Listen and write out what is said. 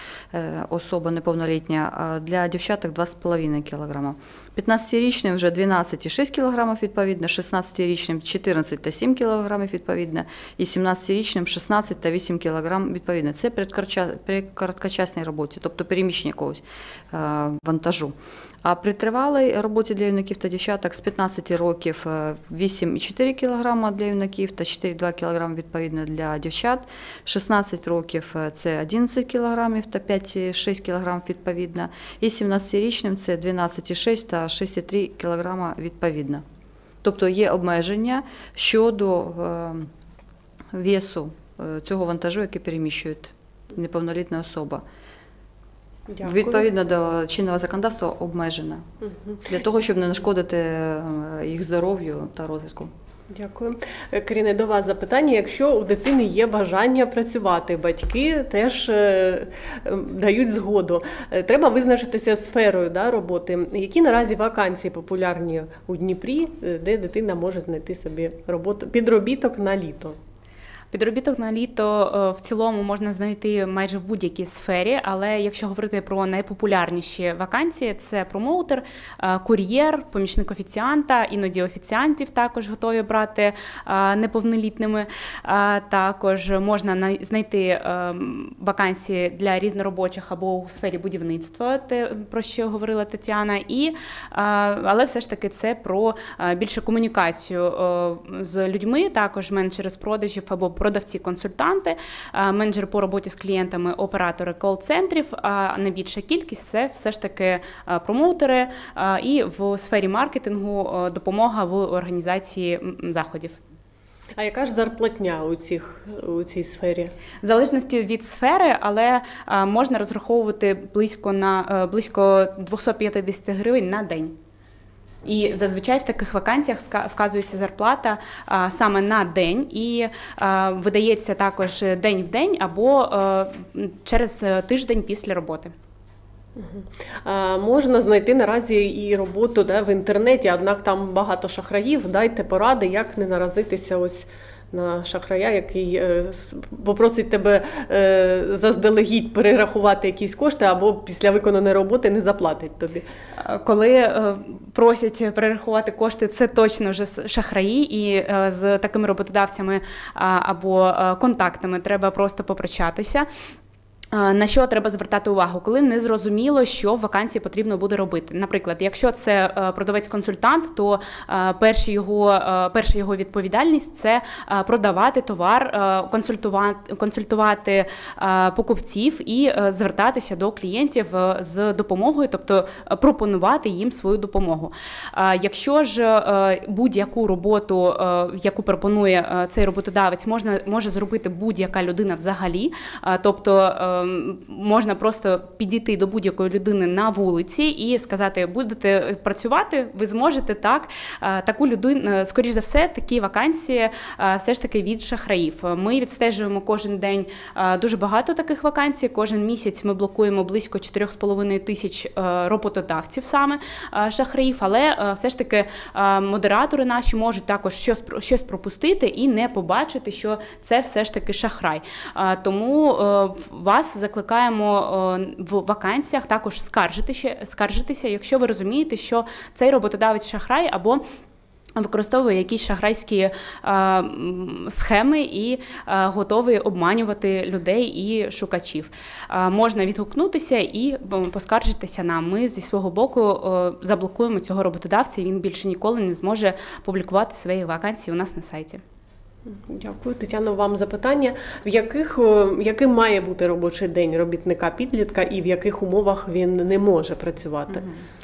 особа неповнолітня, а для дівчаток 2,5 кг. 15-річним вже 12,6 кг відповідно, 16-річним 14 та 7 кг відповідно, і 17-річним 16 та 8 кг відповідно. Це при короткочасній роботі, тобто переміщення якогось е, вантажу. А при тривалій роботі для юнаків та дівчаток з 15 років 8,4 е, кг для юнаків та 4,2 кг відповідно для дівчат, 16 років е, це 11 кг та 5,6 кг відповідно, і 17-річним це 12,6 та 6,3 кг відповідно. Тобто є обмеження щодо е, весу цього вантажу, який переміщує неповнолітня особа. Дякую. Відповідно до чинного законодавства обмежена угу. для того, щоб не нашкодити е, їх здоров'ю та розвитку. Дякую. Е, Каріне, до вас запитання. Якщо у дитини є бажання працювати, батьки теж е, дають згоду. Треба визначитися сферою да, роботи. Які наразі вакансії популярні у Дніпрі, де дитина може знайти собі роботу підробіток на літо? Підробіток на літо е, в цілому можна знайти майже в будь-якій сфері, але якщо говорити про найпопулярніші вакансії, це промоутер, е, кур'єр, помічник офіціанта, іноді офіціантів також готові брати е, неповнолітними. Також можна знайти вакансії для різноробочих або у сфері будівництва, про що говорила Тетяна, і але все ж таки це про більше комунікацію з людьми, також менше з продажів або продавці-консультанти, е, менеджери по роботі з клієнтами, оператори кол-центрів. А найбільша кількість це все ж таки е, промоутери е, і в сфері маркетингу допомога в організації заходів. А яка ж зарплатня у цих у цій сфері? В залежності від сфери, але можна розраховувати близько на близько 250 гривень на день. І зазвичай в таких вакансіях вказується зарплата саме на день, і видається також день в день або а, через е, тиждень після роботи. Можна знайти наразі і роботу да, в інтернеті, однак там багато шахраїв. Дайте поради, як не наразитися ось на шахрая, який е, попросить тебе е, заздалегідь перерахувати якісь кошти або після виконаної роботи не заплатить тобі. Е, Коли просять перерахувати кошти, це точно вже шахраї, і з такими роботодавцями або контактами треба просто попрощатися. На що треба звертати увагу, коли не зрозуміло, що в вакансії потрібно буде робити. Наприклад, якщо це е, продавець-консультант, то е, перші його, е, перша його відповідальність це продавати товар, консультувати, консультувати покупців і звертатися до клієнтів з допомогою, тобто пропонувати їм свою допомогу. Якщо ж будь-яку роботу, яку пропонує цей роботодавець, можна може зробити будь-яка людина взагалі, тобто можна просто підійти до будь-якої людини на вулиці і сказати, будете працювати, ви зможете так. Е, Таку людину, е, скоріш за все, такі вакансії е, все ж таки від шахраїв. Ми відстежуємо кожен день дуже багато таких вакансій. Кожен місяць ми блокуємо близько 4,5 тисяч роботодавців саме шахраїв, але все ж таки модератори наші можуть також щось щось пропустити і не побачити, що це все ж таки шахрай. Тому е, закликаємо в вакансіях також скаржитися, якщо ви розумієте, що цей роботодавець шахрай або Використовує якісь шахрайські е, схеми і е, готовий обманювати людей і шукачів. Е, можна відгукнутися і поскаржитися нам. Ми зі свого боку заблокуємо цього роботодавця. і Він більше ніколи не зможе публікувати свої вакансії у нас на сайті. Дякую, Тетяно, вам запитання. В яких, е, яким має бути робочий день робітника підлітка і в яких умовах він не може працювати?